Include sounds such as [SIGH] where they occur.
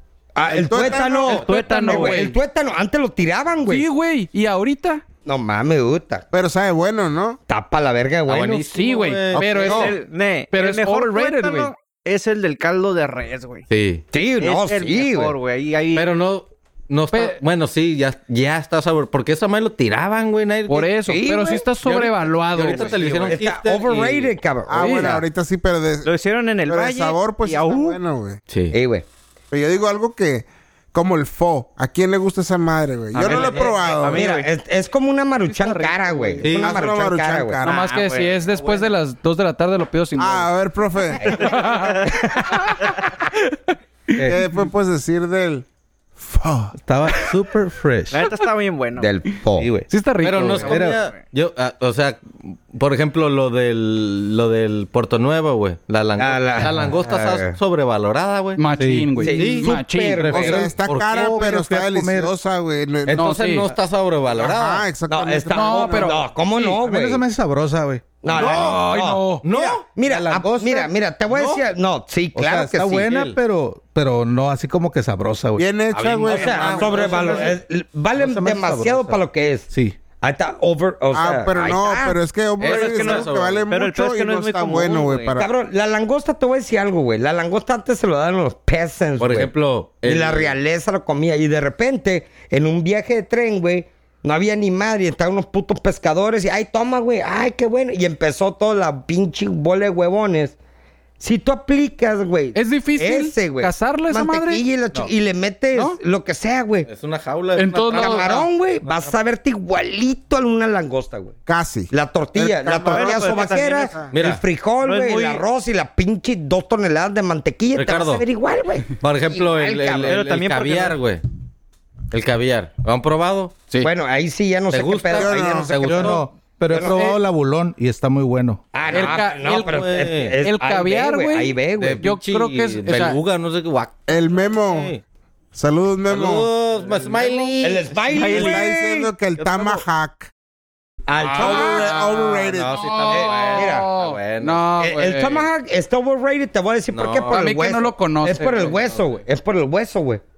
Ah, el, tuétano. el tuétano, Eh, güey. El tuétano. Antes lo tiraban, güey. Sí, güey. Y ahorita, No mames, gusta. Pero sabe bueno, ¿no? Tapa la verga, güey. buenísimo. sí, güey. güey. Pero es No. el- El- ne, Pero el es overrated, tuétano güey. Es el del caldo de res, güey. Sí. Sí, no, es el sí, mejor, güey. güey. Ahí, ahí- Pero no. No está- Pe- bueno, sí, ya, ya está sabor. Porque esa madre lo tiraban, güey. nadie- Por eso, Sí, pero güey. sí está sobrevaluado. Y ahorita güey. te lo hicieron Está hipster y- overrated, cabrón. Ah, Sí, bueno, ya. ahorita sí, pero de, Lo hicieron en el pero de valle. sabor, pues y está aún- bueno, güey. Sí. Ey, güey. Pero yo digo algo que, como el fo, ¿a quién le gusta esa madre, güey? Yo A mí, no lo he eh, probado. a mí, güey. Mira, güey. es, es como una maruchan Está rico, cara, güey. Sí, Es una haz una maruchan, maruchan cara, güey. cara. Nada más que Ah, si güey, es después de las 2 de la tarde lo pido sin Ah, huevo. a ver, profe. ¿Qué después puedes pues decir del fo? Estaba [LAUGHS] super fresh. La neta está bien bueno. Del po. Sí, güey. Sí está rico. Pero no güey. es comida. Yo, ah, o sea, por ejemplo, lo del, lo del Puerto Nuevo, güey. La, lang- Ah, la- la, langosta ah, está sobrevalorada, güey. Machín, güey. Sí, machín. súper. O sea, Pero, está ¿por qué, cara, güey? pero Fui a está comer. deliciosa, güey. No- no- Entonces sí. no está sobrevalorada. Ajá, No, exactamente. está No, no, pero- No, ¿cómo no, A mí güey? no se me hace sabrosa, güey. No, no, Ay, no. No. Mira, La ah, langosta. mira, mira, te voy a decir. No, sí, O claro sea, está que sí. buena, pero, pero no así como que sabrosa, güey. Bien hecha, güey. O sea, Ah, sobrevalor- eh, Valen se me hace demasiado sabrosa. para lo que es. Sí. Ahí está over. O sea, Ah, pero ahí no, está. pero es que Eso hombre, es que es no algo es que vale pero el mucho peor es que y no no es muy está común, bueno, güey. güey. Para Cabrón, la langosta te voy a decir algo, güey. La langosta antes se lo daban los peasants, Por güey. ejemplo, Y el- la realeza lo comía. Y de repente, en un viaje de tren, güey, no había ni madre. y Estaban unos putos pescadores. Y, ay, toma, güey. Ay, qué bueno. Y empezó toda la pinche bola de huevones. Si tú aplicas, güey. ¿Es difícil cazarla esa madre? mantequilla Y, la chu- y le metes ¿No? lo que sea, güey. Es una jaula. es En una todos trampa. lados. Camarón, güey. Vas a verte igualito a una langosta, güey. Casi. La tortilla, El la camarón, tortilla pues, sobajera, también es- Mira, el frijol, no es güey, muy- el arroz y la pinche dos toneladas de mantequilla. Te vas Ricardo. a ver igual, güey. Por ejemplo, Igual, el, el- cabrón. el- Pero el también, ¿por qué caviar, no? güey. El caviar. ¿Lo han probado? Sí. Bueno, ahí sí ya no ¿Te sé gusta? qué pedo. ahí Yo ya no no sé- Yo ¿Te gustó? no. Pero he Yo no. probado la bulón y está muy bueno. Ah, El ca- el- güey. el ahí ve, caviar, güey. Ahí ve, güey. De- Yo pinche creo que es- o sea- Beluga, no sé qué. guac- El memo. Sí. Saludos, memo. Saludos, ma- Smiley. El smiley, Está güey. diciendo que el Tamahack. Al tomahawk. Overra- overrated. No, sí está No, bueno, mira. está bueno. No, Eh, El- güey. El tomahawk está overrated. Te voy a decir por No. qué. Por Para el mí que hueso. no lo conoce, Es por el güey. hueso, güey. Es por el hueso, güey.